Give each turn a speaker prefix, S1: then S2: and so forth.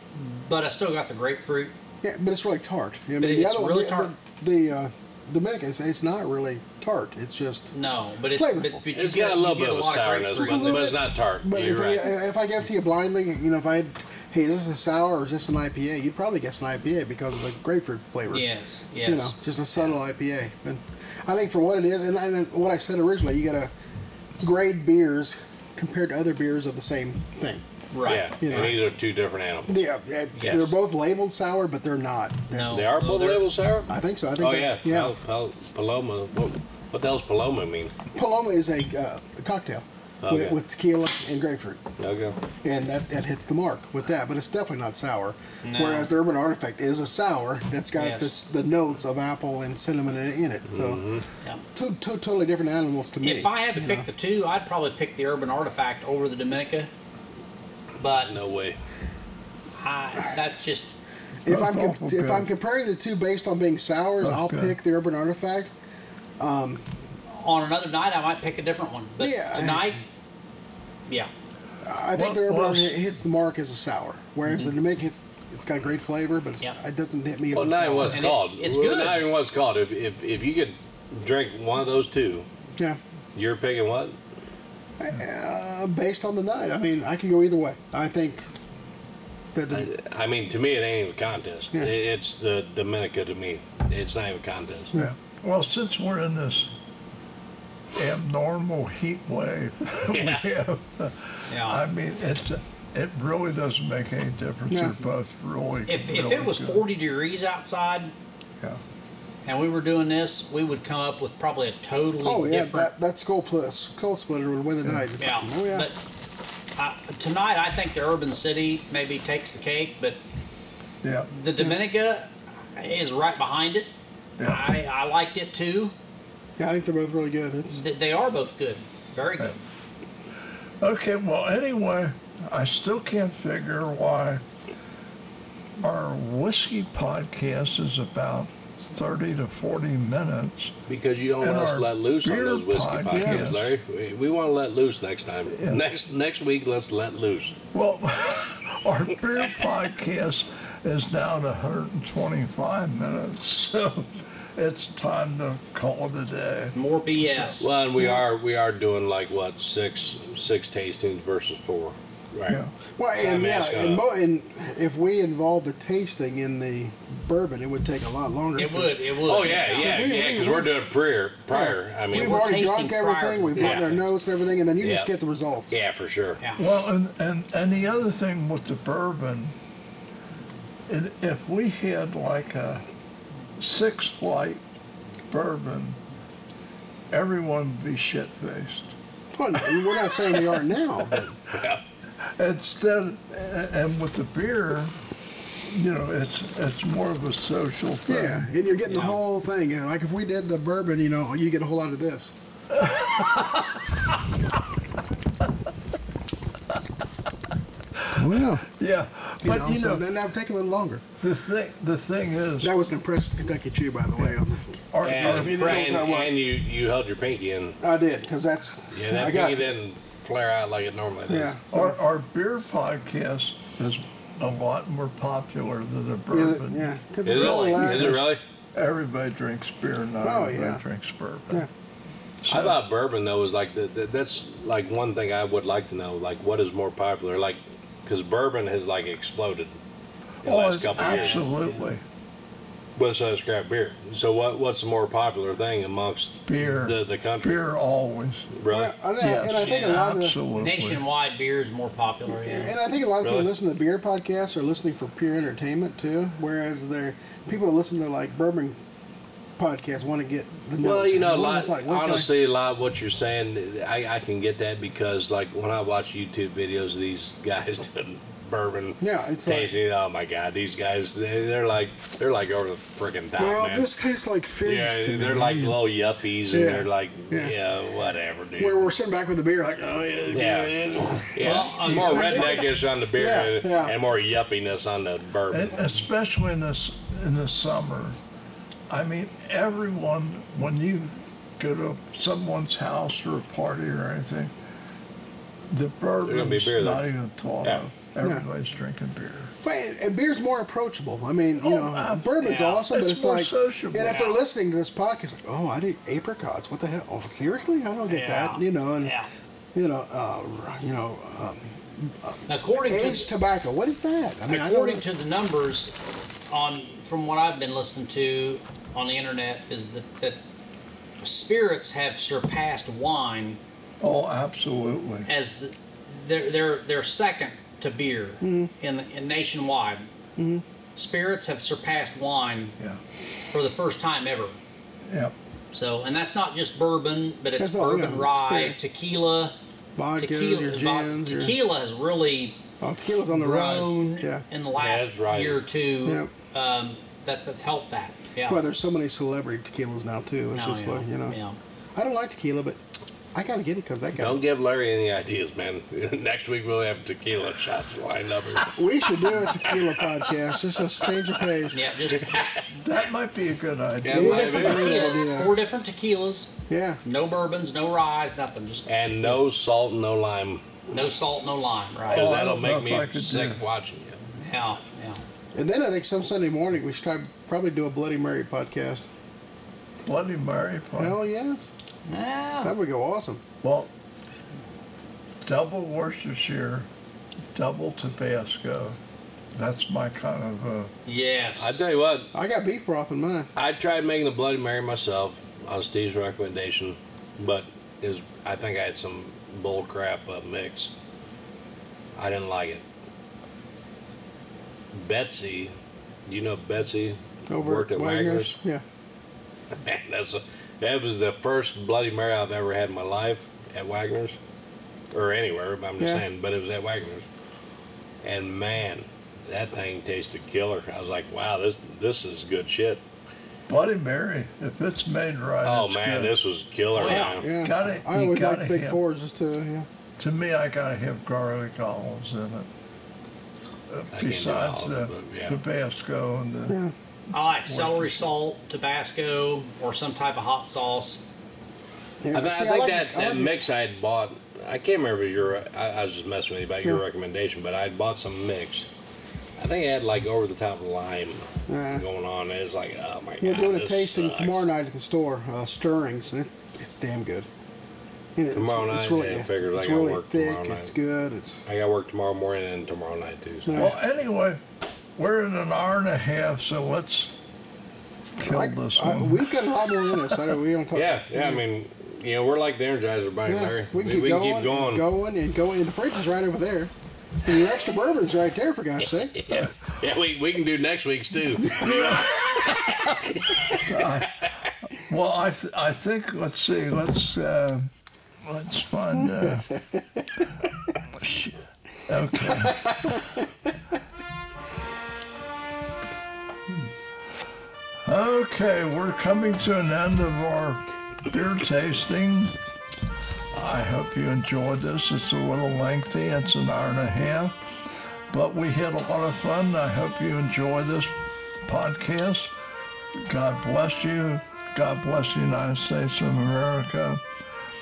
S1: but I still got the grapefruit.
S2: yeah, but it's really tart. I mean,
S1: But
S2: the
S1: it's
S2: other one,
S1: really
S2: the,
S1: tart.
S2: the, the uh, Dominic, it's, it's not really tart. It's just
S1: No, but it's but,
S2: Flavorful.
S1: but you
S3: It's
S1: get
S3: got a little
S1: you get
S3: bit of a
S1: lot
S3: sourness,
S1: grapefruit.
S3: but, but it's not tart.
S2: But
S3: You're
S2: if,
S3: right.
S2: I, if I gave it to you blindly, you know, if I had, hey, is this a sour or is this an IPA? You'd probably guess an IPA because of the grapefruit flavor.
S1: Yes, yes.
S2: You know, just a subtle IPA. And I think for what it is, and, and what I said originally, you got to grade beers compared to other beers of the same thing.
S1: right.
S3: Yeah,
S2: You know.
S3: and these are two different animals.
S2: Yeah, it-
S1: Yes.
S2: they're both labeled sour, but they're not. That's-
S1: No.
S3: They are
S1: no,
S3: both
S1: they're-
S3: labeled sour.
S2: I think so. I think
S3: Oh
S2: they-
S3: yeah,
S2: yeah.
S3: Pal- Pal- Paloma. What, what the hell's Paloma mean?
S2: Paloma is a, uh, a cocktail
S3: Okay.
S2: with, with tequila and grapefruit.
S3: Okay.
S2: and that, that hits the mark with that. But it's definitely not sour. Whereas the Urban Artifact is a sour that's got
S1: Yes.
S2: this, the notes of apple and cinnamon in, in it. So
S1: Yeah.
S2: two, two totally different animals to me.
S1: If I had to
S2: you
S1: pick
S2: know.
S1: the two, I'd probably pick the Urban Artifact over the Dominica. But
S3: No way.
S1: I, that's just
S2: if I'm com-
S4: Okay.
S2: if I'm comparing the two based on being sour, I'll
S4: Okay.
S2: pick the Urban Artifact. Um,
S1: on another night I might pick a different one. But
S2: Yeah.
S1: tonight, yeah,
S2: I think
S4: What
S2: the Urban
S4: was-
S2: Artifact hits the mark as a sour, whereas the Dominican hits. It's got great flavor, but it's,
S1: Yeah.
S2: it doesn't hit me as
S3: Well,
S2: a
S3: not
S2: sour.
S3: even what it's
S1: And it's-
S3: called.
S1: it's
S3: Well,
S1: good.
S3: Not even what it's called. If, if if you could drink one of those two,
S2: Yeah,
S3: you're picking what?
S2: uh, based on the night, I mean, I can go either way. I think that the,
S3: I mean, to me, it ain't even a contest.
S2: Yeah.
S3: It- It's the Dominica to me. It's not even a contest.
S4: Yeah. Well, since we're in this abnormal heat wave, we
S3: Yeah.
S4: have,
S1: yeah.
S4: I mean, it's, it really doesn't make any difference.
S2: No.
S4: They're both really
S1: if,
S4: really
S1: if it was
S4: good.
S1: 40 degrees outside,
S4: Yeah.
S1: and we were doing this, we would come up with probably a totally
S2: Oh yeah,
S1: different.
S2: that that skull plus skull splitter would win the night. It's
S1: yeah,
S2: like, oh yeah.
S1: But I, tonight, I think the Urban City maybe takes the cake, but
S4: Yeah.
S1: the Dominica is right behind it.
S4: Yeah.
S1: I, I liked it too.
S2: yeah, I think they're both really good. It's
S1: Th- They are both good. Very good.
S4: Okay, well, anyway, I still can't figure why our whiskey podcast is about 30 to 40 minutes.
S3: Because you don't
S4: And
S3: want us to
S4: our
S3: let loose on
S4: beer
S3: those whiskey
S4: podcast.
S3: podcasts, Larry. We, we want to let loose next time.
S4: Yeah.
S3: Next next week, let's let loose.
S4: Well, our beer podcast is down to 125 minutes, so it's time to call it a day.
S1: More BS.
S3: Well, and we are we are doing like what six six tastings versus four, right?
S4: Yeah.
S2: well, and
S3: I'm
S2: yeah,
S3: asking
S2: and,
S3: up.
S2: mo- and if we involve the tasting in the bourbon, it would take a lot longer.
S1: it would. It would.
S3: Oh yeah, yeah,
S2: we-
S3: yeah.
S2: we-
S3: Because we're doing prior prior. I mean,
S2: We've
S1: we're
S3: we're-
S2: already
S1: tasting
S2: drunk everything.
S1: prior.
S2: We've written
S3: Yeah.
S2: our notes and everything, and then you just
S3: Yeah.
S2: get the results.
S3: yeah, for sure.
S1: Yeah.
S4: Well, and, and, and the other thing with the bourbon, it, if we had like a six flight bourbon, everyone would be shit faced.
S2: Well, we're not saying we are now. But
S4: Instead, a- and with the beer, you know, it's it's more of a social thing.
S2: yeah, and you're getting the whole thing. And like if we did the bourbon, you know, you get a whole lot of this. Wow.
S4: Yeah,
S2: You
S4: but
S2: know,
S4: you know,
S2: so then that would take a little longer.
S4: the thing the thing is,
S2: That was an impressive Kentucky Chew, by the way. on the-
S4: our,
S3: And,
S2: Yeah, if you didn't
S3: and,
S2: know what that was.
S3: and you you held your pinky in.
S2: I did, because that's.
S3: Yeah, that
S2: I got
S3: pinky didn't flare out like it normally does.
S2: Yeah. so-
S4: our, our beer podcast is a lot more popular than the bourbon.
S2: yeah, yeah, 'cause
S3: Is
S2: it's
S3: it
S2: all
S3: really? Is it
S2: lacquer.
S3: really?
S4: Everybody drinks beer now.
S2: Oh,
S4: everybody
S2: yeah.
S4: drinks bourbon.
S2: Yeah.
S3: I thought bourbon though was like the, the, that's like one thing I would like to know. Like, what is more popular? Like, because bourbon has like exploded the
S4: Oh,
S3: last
S4: it's
S3: couple of years.
S4: absolutely.
S3: But so is craft beer. So what what's the more popular thing amongst
S4: Beer.
S3: the the country?
S4: Beer always.
S3: Really?
S2: Yeah, and, I-
S4: Yes,
S2: and I think a lot of the,
S4: absolutely.
S1: Nationwide beer is more popular. Yeah.
S2: And I think a lot of people
S3: Really?
S2: listen to beer podcasts are listening for pure entertainment too, whereas they're people that listen to like bourbon podcasts want to get the
S3: Well,
S2: notes.
S3: you know, a
S2: We're
S3: lot,
S2: just like, what can I-
S3: honestly, a lot of what you're saying, I, I can get that because, like, when I watch YouTube videos of these guys doing bourbon
S2: yeah, it's like,
S3: tasting, oh my god, these guys, they, they're like, they're like over the freaking top,
S2: well,
S3: man.
S2: this tastes like figs
S3: yeah,
S2: to
S3: they're
S2: me.
S3: like little yuppies, and
S2: Yeah,
S3: they're like,
S2: yeah.
S3: yeah, whatever, dude.
S2: Where we're sitting back with the beer, like, oh yeah,
S3: yeah, yeah.
S1: Well, um,
S3: more redneckish on the beer
S2: Yeah,
S3: and,
S2: yeah.
S3: and more yuppiness on the bourbon.
S4: And E-, especially in this in the summer. I mean, everyone when you go to someone's house or a party or anything, the
S3: be
S4: bourbon's
S3: beer there.
S4: not even thought
S3: Yeah.
S4: of. Everybody's drinking beer.
S2: But, and beer's more approachable. I mean, you
S4: Oh,
S2: know,
S4: uh,
S2: bourbon's
S1: yeah.
S2: awesome, but
S4: It's
S2: it's
S4: more
S2: like,
S4: sociable.
S2: and if they're
S1: Yeah.
S2: listening to this podcast, like, oh, I did apricots. What the hell? Oh, seriously? I don't get
S1: Yeah.
S2: that. You know, and
S1: Yeah.
S2: you know, uh, you know, um,
S1: According to
S2: aged tobacco. What is that? I mean, I don't.
S1: according to the numbers on from what I've been listening to on the internet is that, that spirits have surpassed wine
S4: Oh, absolutely.
S1: as the, they're, they're they're second to beer
S2: Mm-hmm.
S1: in, in nationwide. Spirits have surpassed wine
S4: Yeah.
S1: for the first time ever.
S4: Yeah.
S1: So, and that's not just bourbon, but it's
S2: That's all,
S1: bourbon,
S2: yeah,
S1: rye,
S2: spirit.
S1: tequila.
S2: vodka,
S1: Tequila,
S2: your
S1: vo-
S2: gins, your-
S1: tequila has really
S2: oh, tequila's on the
S1: grown
S2: rise. Yeah.
S1: in the
S3: that's
S1: last
S3: right.
S1: year or two.
S2: Yeah.
S1: Um, that's that's helped that. Yeah.
S2: Well, there's so many celebrity tequilas now too. It's
S1: No,
S2: just
S1: yeah,
S2: like you know,
S1: yeah.
S2: I don't like tequila, but I gotta get it because that guy.
S3: Don't give Larry any ideas, man. Next week we'll have tequila shots lined up.
S2: We should do a tequila podcast. Just a change of pace.
S1: Yeah, just, just
S4: That might be a good idea.
S2: Yeah,
S3: might
S2: that's
S3: be.
S2: a great
S1: tequila,
S2: idea.
S1: four different tequilas,
S2: Yeah.
S1: no bourbons, no ryes, nothing. Just
S3: And no salt, no lime,
S1: no salt, no lime. Right.
S3: because
S4: Oh, I
S3: that'll
S4: don't know
S3: make
S4: if I
S3: me
S4: could do
S3: sick
S4: it.
S3: watching you.
S1: Yeah, yeah.
S2: And then I think some Sunday morning we should try, probably do a Bloody Mary podcast.
S4: Bloody Mary. probably.
S2: Hell yes,
S1: Yeah.
S2: that would go awesome.
S4: Well, double Worcestershire, double Tabasco. That's my kind of uh,
S3: I
S1: Yes.
S3: tell you what,
S2: I got beef broth in mine.
S3: I tried making the Bloody Mary myself on Steve's recommendation, but it was, I think I had some bull crap uh, mix. I didn't like it. Betsy, you know Betsy
S2: Over
S3: worked at
S2: Wagner's.
S3: Wagner's.
S2: Yeah.
S3: Man, that's a, that was the first Bloody Mary I've ever had in my life at Wagner's, or anywhere. But I'm just
S2: Yeah.
S3: saying, but it was at Wagner's, and man, that thing tasted killer. I was like, wow, this this is good shit.
S4: Bloody Mary, if it's made right,
S3: oh
S4: it's
S3: man,
S4: good.
S3: this was killer.
S1: Oh, yeah.
S3: man.
S2: Yeah,
S4: Got it.
S2: I
S4: You
S2: always
S4: got
S2: like
S4: it,
S2: big
S4: yeah.
S2: fours too. Yeah.
S4: to me, I gotta have garlic olives in it.
S3: I
S4: Uh,
S3: can't do
S4: Besides the
S3: olive, but yeah.
S4: Tabasco and the,
S2: Yeah.
S1: I like celery salt, Tabasco, or some type of hot sauce.
S2: yeah.
S3: I, th-
S2: See,
S3: I think
S2: like-
S3: that,
S2: I
S3: that
S2: like-
S3: mix I had bought, I can't remember if it was your, I, I was just messing with you about your recommendation, but I had bought some mix. I think it had like over the top lime
S2: Yeah.
S3: going on. It's like, oh my
S2: Uh-huh. We're
S3: god.
S2: doing a
S3: this
S2: tasting
S3: sucks.
S2: tomorrow night at the store, uh, Stirrings, and it, it's damn good. And it's,
S3: Tomorrow night? Yeah, I figured I
S2: it's
S3: gotta
S2: really
S3: work
S2: thick.
S3: tomorrow night.
S2: It's good. It's
S3: I got work tomorrow morning and tomorrow night too. So.
S2: Yeah.
S4: well, anyway, we're in an hour and a half, so let's kill
S2: I,
S4: this
S2: I,
S4: one.
S2: we've got a lot more in us. I don't, we don't talk.
S3: Yeah, yeah, I mean, you know, we're like the Energizer Bunny,
S2: Yeah,
S3: Larry.
S2: we can keep going,
S3: keep going.
S2: and going, and going. And the fridge is right over there. And your extra bourbon's right there, for God's sake.
S3: Yeah, yeah we, we can do next week's too.
S4: Well, I, th- I think let's see, let's uh, let's find. Uh, shit. okay. Okay, we're coming to an end of our beer tasting. I hope you enjoyed this. It's a little lengthy. It's an hour and a half, but we had a lot of fun. I hope you enjoy this podcast. God bless you. God bless the United States of America.